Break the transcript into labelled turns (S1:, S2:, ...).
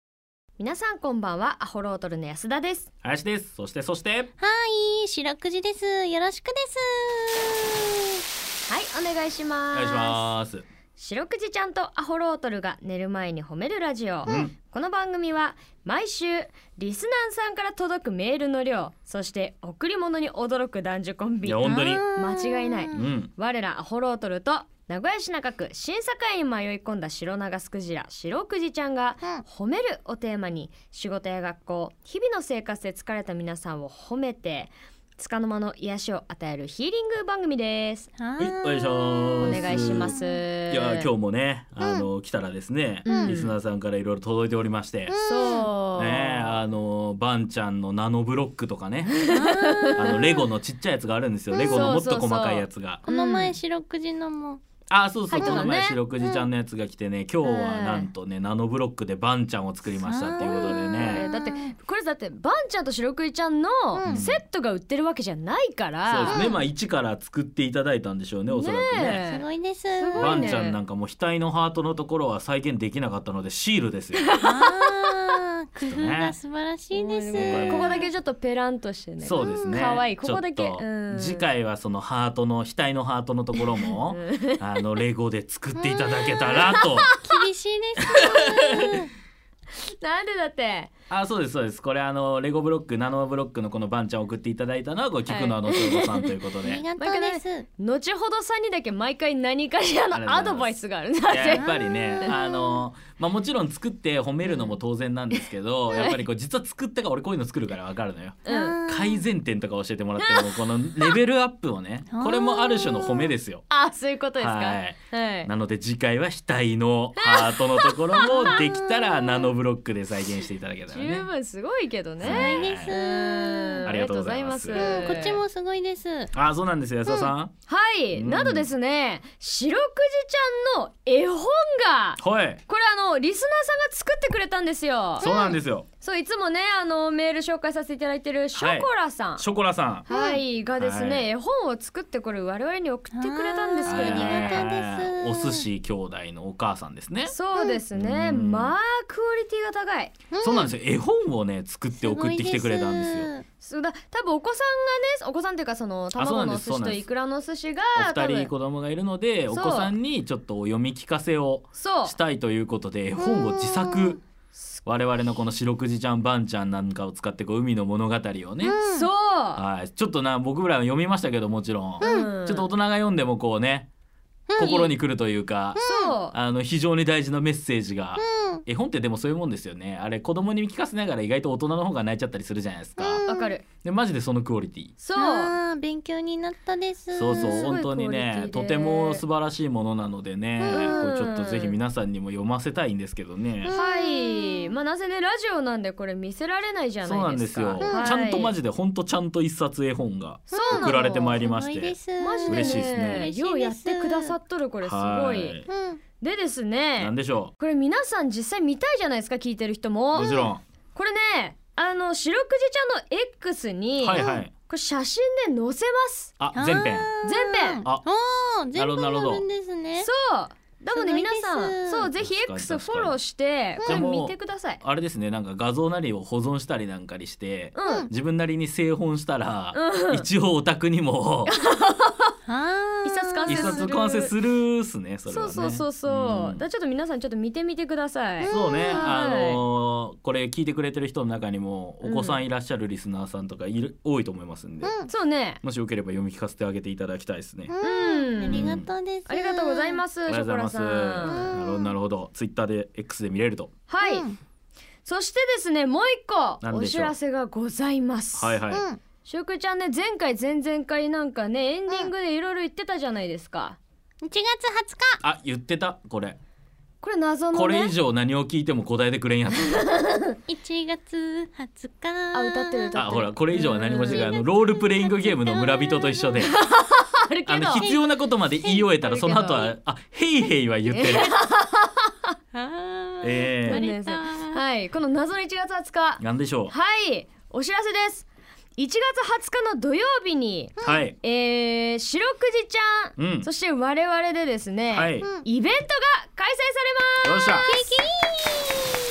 S1: 皆さんこんばんはアホロートルの安田です
S2: 林ですそしてそして
S3: はい白くじですよろしくです
S1: はいお願いし
S2: お
S1: ます
S2: 願いします
S1: 白くじちゃんとアホロートルが寝る前に褒めるラジオ、この番組は毎週リスナーさんから届くメールの量そして贈り物に驚く男女コン
S2: い
S1: ビ
S2: や本当に
S1: 間違いないう
S2: うんん
S1: 我らアホロートルと名古屋市中区審査会に迷い込んだ白長スクジラ白くじちゃんが
S3: うん
S1: 「褒める」をテーマに仕事や学校日々の生活で疲れた皆さんを褒めて束の間の癒しを与えるヒーリング番組です。
S3: は
S2: はいお願いし
S1: お
S2: ます
S1: 願いします。
S2: いや今日もねあの来たらですね
S1: うん
S2: リスナーさんからいろいろ届いておりまして
S1: そう、
S2: ねあのバンちゃんのナノブロックとかねあのレゴのちっちゃいやつがあるんですよレゴのもっと細かいやつが
S3: この前白くじのも
S2: あそうそう
S1: 入っ
S2: こ
S1: てた
S2: の
S1: ね
S2: 前白くじちゃんのやつが来てね今日はなんとねナノブロックでバンちゃんを作りましたっていうことでね
S1: だってこれだってバンちゃんと白クイちゃんの
S3: うん
S1: セットが売ってるわけじゃない
S2: そ
S1: か
S2: うで
S1: ら、
S2: すねまあ一から作っていただいたんでしょうねおそらくね
S1: ね
S3: すごいです
S1: すごい
S2: バ
S1: ね
S2: ンちゃんなんかもう額のハートのところは再現できなかったのでシール ですよ。
S3: あー工夫が素晴らしいです、
S2: ね
S1: ここだけちょっとペランとしてね
S2: そうですね。
S1: 可愛いここだけ
S2: ちょっと
S1: うん
S2: 次回はそのハートの額のハートのところも あのレゴで作っていただけたらと。
S3: 厳しいです
S1: なんでだって
S2: あそうですそうです。これあのレゴブロックナノブロックのこのバンちゃん送っていただいたのはこれ菊野の翔吾さんということ
S3: あ
S2: で。
S3: りがとうです
S1: 後ほどさんにだけ毎回何かしらのアドバイスがある ん
S2: い
S1: だっ
S2: や
S1: て
S2: やっぱりねあの、まあ、もちろん作って褒めるのも当然なんですけど、やっぱりこう実は作ったから俺こういうの作るから分かるのよ。
S1: うん
S2: 改善点とか教えてもらってもこのレベルアップをね
S3: あー
S2: これもある種の褒めですよ。
S1: あそういうことですか
S2: はい
S1: はい
S2: なので次回は額のハートのところもできたらナノブロックで再現していただけたら
S1: 十
S2: ね。
S1: 分すごいけど
S2: は
S1: ね
S3: いいです、
S1: うん
S2: ありがとうございます
S1: ありがとうございま
S3: こっちもすごいです
S2: あそうなんですよ安田さん。
S1: はい、
S2: うん
S1: などですね白くじちゃんの絵本が
S2: はい。
S1: これあのリスナーさんが作ってくれたんですよ
S2: そうなんですよ。
S1: そういつもねあのメール紹介させていただいてるショコラさん、はい
S2: ショコラさん。
S1: がですね、
S2: はい
S1: 絵本を作ってこれ我々に送ってくれたんですけ
S3: はい
S1: どね、
S3: ありがたい
S2: はいお
S3: です
S2: 寿司兄弟のお母さんですね。
S1: そうですね、
S2: うん
S1: まあクオリティが高い
S2: そうなんですよ。絵本をね作って送ってきてくれたんですよ。
S3: よ
S1: そうだ多分お子さんがねお子さんというかその
S2: そう
S1: 卵
S2: なん
S1: のお
S2: です
S1: 寿
S2: そうなん
S1: 司と
S2: です
S1: いくらのお寿司が
S2: お二人
S1: 多分
S2: 子供がいるので
S1: そ
S2: お
S1: う
S2: 子さんにちょっとお読み聞かせを
S1: そう
S2: したいということで絵本を自
S3: うん
S2: 作我々のこの白くじちゃんばんちゃんなんかを使ってこう海の物語をね、
S3: うん
S1: そう、
S2: はいちょっとな僕らは読みましたけどもちろん、
S1: うん
S2: ちょっと大人が読んでもこうね、心に来るというか、
S1: そう
S2: あの非常に大事なメッセージが、
S3: うん
S2: 絵本ってでもそういうもんですよねあれ子供に聞かせながら意外と大人の方が泣いちゃったりするじゃないですか、
S3: うん
S1: わかる
S2: でマジでそのクオリティ
S1: そう
S3: あー勉強になったです
S2: そうそう
S1: すごい
S2: 本当に
S1: クオ
S2: ね
S1: リティ
S2: と
S1: で
S2: ても素晴らしいものなのでね、
S1: うん
S2: これちょっとぜひ皆さんにも読ませたいんですけどね、
S1: はいまあなぜねラジオなんでこれ見せられないじゃ
S2: そう
S1: な
S2: ないん
S1: で
S2: ですす
S1: か
S2: よ、ちゃんとマ
S1: ジ
S2: ジで本当ちゃんと一冊絵本が送られてまいりまし
S3: すごいで
S2: て
S3: す
S1: マジでね
S2: 嬉しいですね
S3: 嬉しいです
S1: ようやってくださっとるこれすご
S2: はい
S3: うん
S1: でです
S2: な
S1: ね
S2: んでしょ
S1: これ皆さん実際見たいじゃないですか聞いてる人
S2: う
S1: も
S2: もちろん
S1: これねあの白くじちゃんの X に、
S2: はいはい
S1: これ写真で載せます
S2: あ全編
S1: 全編
S2: あ
S3: おー
S2: な
S3: 全部
S2: るほどなるほど
S3: 部分ですね
S1: そうなので皆さ
S3: すごいです
S1: んそうぜひ
S2: 確かに
S1: X を
S2: 確か
S1: フォ
S2: に
S1: ローしてこ
S2: じゃあ
S1: れ
S2: もう
S1: 見てください
S2: あれですねなんか画像なりを保存したりなんかにして、
S1: うん
S2: 自分なりに製本したら、
S1: うん
S2: 一応お宅にも
S3: あー
S1: 一冊完成
S2: 一
S1: する
S2: 冊完成するっすねそれ
S1: そ
S2: は
S1: う
S2: ね
S1: そうそうそう、
S2: ん
S1: だからちょっと皆さんちょっと見てみてください、
S2: そうね、あ
S1: はい
S2: のーこれ聞いてくれてる人の中にもお子さんいらっしゃるリスナーさんとかいる、多いと思いますんで、
S3: うん
S1: そうね
S2: もしよければ読み聞かせてあげていただきたいですね。
S3: うんあ
S1: うん
S3: りがとうです
S1: ありがとうございますす
S2: あり
S1: シ
S2: がとう
S1: ョ
S2: ござ
S1: コ
S2: い
S1: ラ
S2: ます。
S1: さ
S3: ん
S2: なる
S1: ん
S2: ほどなるほど。ツイッターで X で見れると。
S1: はい、そしてですねもう一個
S2: 何
S1: お
S2: でし
S1: 知
S2: ょう
S1: らせがございます
S2: はいはい。
S1: しょうくちゃんね前回前々回なんかねエンディングでいろいろ言ってたじゃないですか、
S3: 1月20
S2: あ言ってたこれ。
S1: これ謎のね
S2: これ以上何を聞いても答えてく れんやつ。
S3: 日1月20日
S1: あ歌ってる歌ってる
S2: あほらこれ以上は何もしてないあ
S3: うん
S2: のロールプレイングゲームの村人と一緒で、
S1: ある
S2: あ
S1: けど
S2: の必要なことまで言い終えたらその後はあヘイヘイは言って る。
S3: あー
S2: え
S3: バ
S2: え
S3: レた
S1: はいこの謎の1月20日
S2: なんでしょう。
S1: はいお知らせです1月20日の土曜日に、
S2: はい。
S1: えー、白くじちゃん、
S2: うん
S1: そして我々でですね、
S2: はい。
S3: うん
S2: よ
S1: イベントが開催されま
S2: っしゃ。